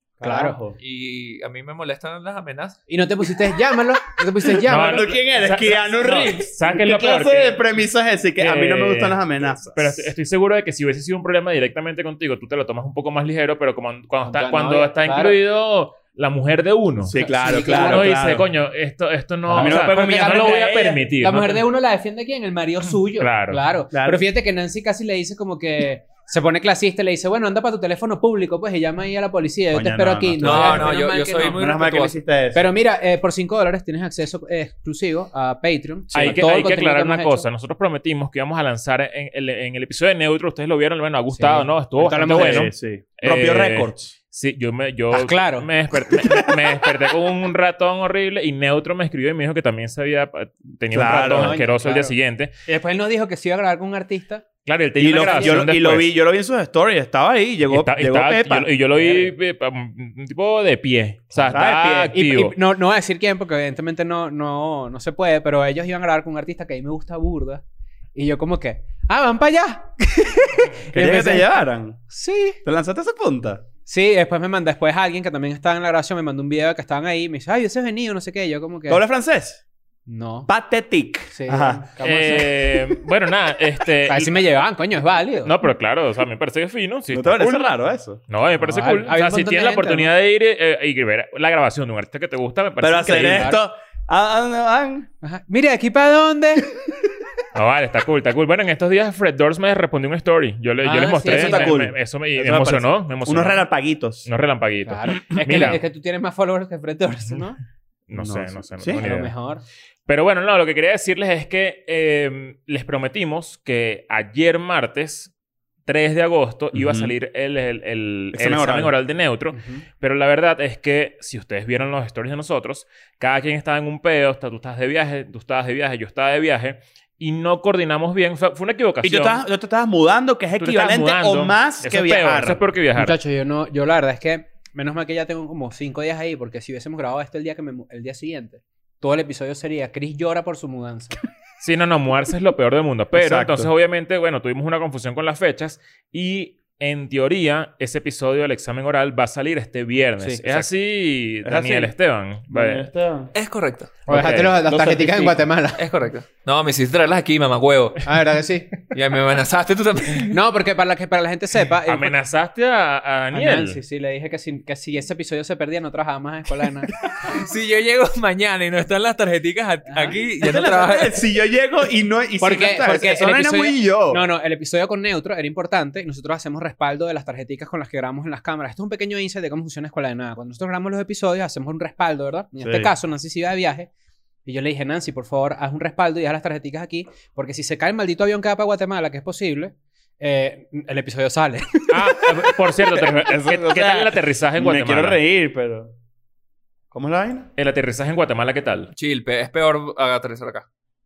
Carajo. Y a mí me molestan las amenazas. Y no te pusiste llámalo. No te pusiste No, llámalo. no, ¿Quién eres? Sa- Keanu no, Reeves. ¿Sabes qué es ¿Qué lo peor? clase de Que- premisa es ese? Que a mí no me Eh, gustan las amenazas. Pero estoy, estoy seguro de que si hubiese sido un problema directamente contigo, tú te lo tomas un poco más ligero, pero como cuando está, Ya no, cuando ya, está claro. incluido la mujer de uno. Sí, claro, Sí, claro, uno claro. dice, coño, esto, esto no, A mí no o sea, me pueden yo humillar no lo voy frente a a ella. permitir. La ¿no? mujer de uno la defiende quién? El marido suyo. Claro. Claro. Claro. Pero fíjate que Nancy casi le dice como que se pone clasista y le dice, bueno, anda para tu teléfono público, pues, y llama ahí a la policía. Yo Coño, te espero no, aquí. no, no, menos no, yo- mal yo que soy Menos muy mal que no respetuoso. hiciste eso. Pero mira, eh, por 5 dólares tienes acceso eh, exclusivo a Patreon. hay a que, todo el hay que contenido aclarar hemos una hecho. cosa. Nosotros prometimos que íbamos a lanzar en el, en el episodio de Neutro. Ustedes lo vieron, bueno, ha gustado, Sí. ¿no? Estuvo Ahorita bastante hablamos de- bueno. sí. Propio Eh, Records. Sí, yo me, yo Ah, claro. me, desperté, me, me desperté con un ratón horrible y Neutro me escribió y me dijo que también se había tenido Claro, un ratón coño, asqueroso el día claro. siguiente. Y después él nos dijo que se iba a grabar con un artista. Claro, él tenía Y una lo, yo, grabación lo- y lo después. vi, yo lo vi en sus stories. Estaba ahí. Llegó, Está- llegó está- Pepa. y yo- Y yo, lo vi Pepa, un tipo de pie. O sea, Estaba está de Y- y activo. no, no voy a decir quién, porque evidentemente no, no, no se puede, pero ellos iban a grabar con un artista que a mí me gusta burda. Y yo como que, ah, van para allá. Quería que empecé- te llevaran. Sí. ¿Te lanzaste a esa punta? Sí, después me mandó, después alguien que también estaba en la grabación me mandó un video de que estaban ahí y me dice, ay, ese es venido, no sé qué. Y yo como que... ¿Tú hablas francés? No. Pathetic. Sí. Ajá. ¿cómo así? Eh, bueno, nada, este... a ver si me llevaban, coño, es válido. No, pero claro, o sea, me parece que es fino. Sí, ¿No te está parece cool. raro eso? No, me parece No, cool. hay- O hay sea, un si montón tienes de la gente, oportunidad de ir eh, y ver la grabación de un artista que te gusta, me parece Pero hacer increíble. esto... ah, ¿A dónde van? Ajá. Mire, ¿aquí para dónde? No, vale, está cool, está cool. Bueno, en estos días Fred Doors me respondió una story. Yo, le, Ah, yo les sí, mostré. eso está me- cool. me- eso me, Eso me me emocionó, me emocionó. Unos relampaguitos. Unos relampaguitos. Claro. Es que, Mira. es que tú tienes más followers que Fred Dorsey, ¿no? No, No sé, sé. no sé. no ¿Sí? tengo A ni lo idea. mejor. Pero bueno, no, lo que quería decirles es que eh, les prometimos que ayer martes, 3 de agosto, iba a Ujú. salir el, el, el- el examen, oral. Examen oral. de neutro. Pero la verdad es que si ustedes vieron los stories de nosotros, cada quien estaba en un pedo, está- tú estás de viaje, tú estabas de viaje, yo estaba de viaje, y no coordinamos bien. Fue, fue una equivocación. Y tú, estabas- tú te estabas mudando, que es Tú te estabas equivalente mudando. o más Eso que es peor, viajar. eso es peor que viajar. Muchachos, yo no, yo la verdad es que menos mal que ya tengo como cinco días ahí, porque si hubiésemos grabado esto el día que me mu- el día siguiente, todo el episodio sería Chris llora por su mudanza. Sí, no, no, mudarse es lo peor del mundo. Pero Exacto. entonces, obviamente, bueno, tuvimos una confusión con las fechas y en teoría ese episodio del examen oral va a salir este viernes. Sí, es exacto. así, Es Daniel así. Eh, Esteban. Vale. Es correcto. O dejate los- las lo tarjeticas certifico. en Guatemala. Es correcto. No, me hiciste traerlas aquí, mamá huevo. Ah, ¿verdad que sí? Y me amenazaste tú también. No, porque para la que para la gente sepa, pues, eh, Amenazaste a, a a Daniel. Nancy, sí, le dije que si, que si ese episodio se perdía, no trabajaba más en escuela de nada. Si yo llego mañana y no están las tarjeticas a- Ajá. aquí, ya no trabajo. si yo llego y no... Y Porque- si no estás, porque eso el no era episodio- muy yo. No, no, el episodio con Neutro era importante y nosotros hacemos respaldo de las tarjeticas con las que grabamos en las cámaras. Esto es un pequeño insight de cómo funciona Escuela de Nada. Cuando nosotros grabamos los episodios, hacemos un respaldo, ¿verdad? En este Sí. caso, Nancy se iba de viaje y yo le dije, Nancy, por favor, haz un respaldo y haz las tarjeticas aquí, porque si se cae el maldito avión que va para Guatemala, que es posible, eh, el episodio sale. Ah, por cierto, te- Eso, ¿qué, o qué sea, tal el aterrizaje en Me Guatemala? quiero reír, pero... ¿Cómo es la vaina? El aterrizaje en Guatemala, ¿qué tal? Chill, pe- es peor aterrizar acá.